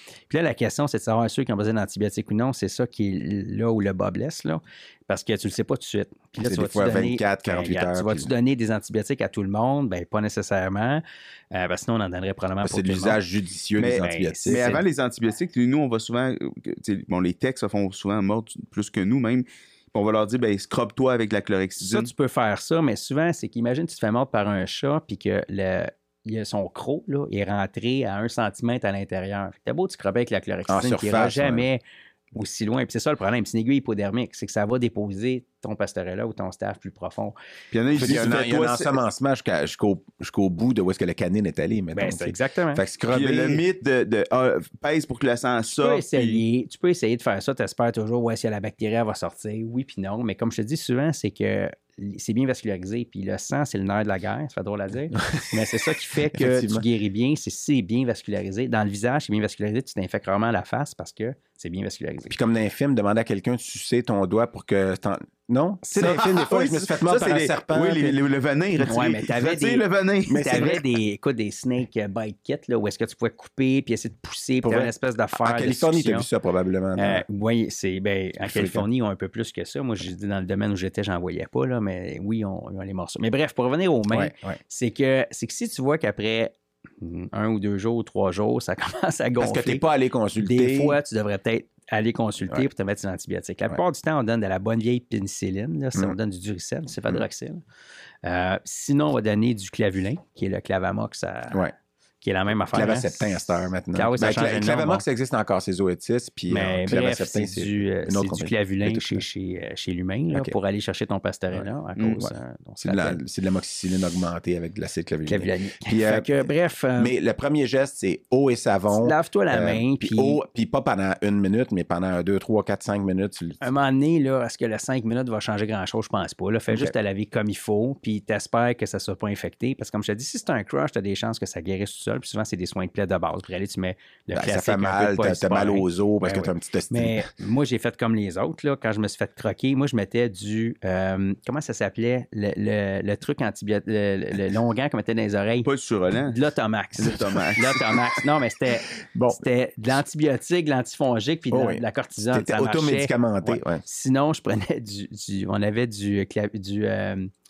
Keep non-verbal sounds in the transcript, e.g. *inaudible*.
Puis là, la question, c'est de savoir ceux qui ont besoin d'antibiotiques ou non. C'est ça qui est là où le bas blesse, là. Parce que tu ne le sais pas tout de suite. Puis là, C'est tu des vas-tu fois donner- Ben, 24, 48 regarde, heures, Tu vas-tu puis- donner des antibiotiques à tout le monde? Ben, pas nécessairement. Euh, ben, sinon, on en donnerait probablement pour C'est de tout le monde. l'usage judicieux Mais- des Ben, antibiotiques. c'est- Mais avant les antibiotiques, nous, on va souvent. euh, que- tu sais, Bon, les techs se font souvent mordre plus que nous, même. Puis On va leur dire, ben, scrub-toi avec la Ça, chlorhexidine. tu peux faire ça, mais souvent, c'est qu'imagine, tu te fais mordre par un chat, puis que le, il a son croc là, est rentré à un centimètre à l'intérieur. Fait que T'as beau, tu crevais avec la En chlorhexidine, Ah, surface, qui ira ouais. jamais aussi loin. Puis c'est ça le problème, c'est une aiguille hypodermique, c'est que ça va déposer ton pastorella ou ton staff plus profond. Puis il y en a, ils Fait qu'il y a disent, un- il y a un fais-toi ça. ensemencement jusqu'à- jusqu'au jusqu'au bout de où est-ce que la canine est allée, mettons. Ben, tu c'est sais. exactement. Fait que Puis scrubber, le mythe de, de, ah, pèse pour que le sang Tu peux, sorte. puis- essayer, tu peux essayer de faire ça, tu espères toujours, ouais, si la bactérie elle va sortir, oui puis non. Mais comme je te dis souvent, c'est que c'est bien vascularisé, puis le sang, c'est le nerf de la guerre, ça fait drôle à dire. *laughs* mais c'est ça qui fait que tu Effectivement. guéris bien, c'est si c'est bien vascularisé. Dans le visage, c'est bien vascularisé, tu t'infectes rarement la face parce que C'est bien vascularisé. Puis comme dans un film, demander à quelqu'un de sucer ton doigt pour que. t'en- Non? Tu sais, dans un film, des fois, *laughs* Oui, je me suis ça- fait mordre ça, par un c'est les- serpent. Oui, puis- les- les- le venin est retiré. Ouais, mais t'avais Retire des- le venin. Mais c'est T'avais des, écoute, des snake bite kits, là, où est-ce que tu pouvais couper, puis essayer de pousser, puis Pour t'avais vrai? une espèce d'affaire. En de Californie, t'as succion. vu ça probablement. non? Euh, oui, c'est. Ben, en Africain. Californie, ils ont un peu plus que ça. Moi, j'ai dit dans le domaine où j'étais, j'en voyais pas, là, mais oui, on, ils ont les morceaux. Mais bref, pour revenir aux mains, Ouais, ouais. c'est que c'est que si tu vois qu'après un ou deux jours, trois jours, ça *laughs* commence Parce à que gonfler. t'es pas allé consulter. Des fois, tu devrais peut-être aller consulter Ouais. pour te mettre des antibiotiques. La plupart du temps, on donne de la bonne vieille pénicilline. là. Ça, On Mm. donne du duricelle, du céphadroxyle. Euh, sinon, on va donner du clavulin, qui est le clavamox, à- Ouais. qui est la même affaire. hein. Clavaceptin à cette heure maintenant. Ah oui, ça Ben, change Cla- énormément. Clavamox, ça existe encore, ces oétis. Puis Mais euh, bref, Clavaceptin, c'est c'est. du, euh, une autre c'est du compagnie. clavulin Mais tout chez, ça. chez, euh, chez l'humain là, Ok. pour aller chercher ton pastorella à Mm, cause ouais. euh, dont C'est ça de, la- s'appelle c'est de l'amoxicilline augmentée avec de l'acide clavulinique. clavulanique. Puis, euh, Fait que, bref, euh, Mais le premier geste, c'est eau et savon. lave-toi la euh, main, puis puis eau, puis pas pendant une minute, mais pendant 2, 3, 4, 5 minutes. tu le- un moment donné, là, est-ce que le 5 minutes va changer grand-chose? Je pense pas. Là. Fais Ok. juste te laver comme il faut, puis t'espères que ça ne soit pas infecté. Parce que comme je te dis, si c'est un crush, t'as des chances que ça guérisse tout seul. Puis souvent, c'est des soins de plaie de base. Puis allez, tu mets le Ben, ça classique fait un peu mal, t'as t'as mal polysporin. aux os parce Ben que t'as un petit testicle. Mais moi, j'ai fait comme les autres. Là. Quand je me suis fait croquer, moi, je mettais du. euh, comment ça s'appelait Le, le- le truc antibiotique. Le, le- le longuant qu'on mettait dans les *laughs* oreilles. Pas le surrelent. De l'automax. L'automax. De l'automax. Non, mais c'était Bon, c'était de l'antibiotique, de l'antifongique, puis de, Oh la- oui. de la cortisone. t'étais Ça marchait. automédicamenté. Ouais. ouais. Sinon, je prenais du. du- on avait du. cla- du, euh,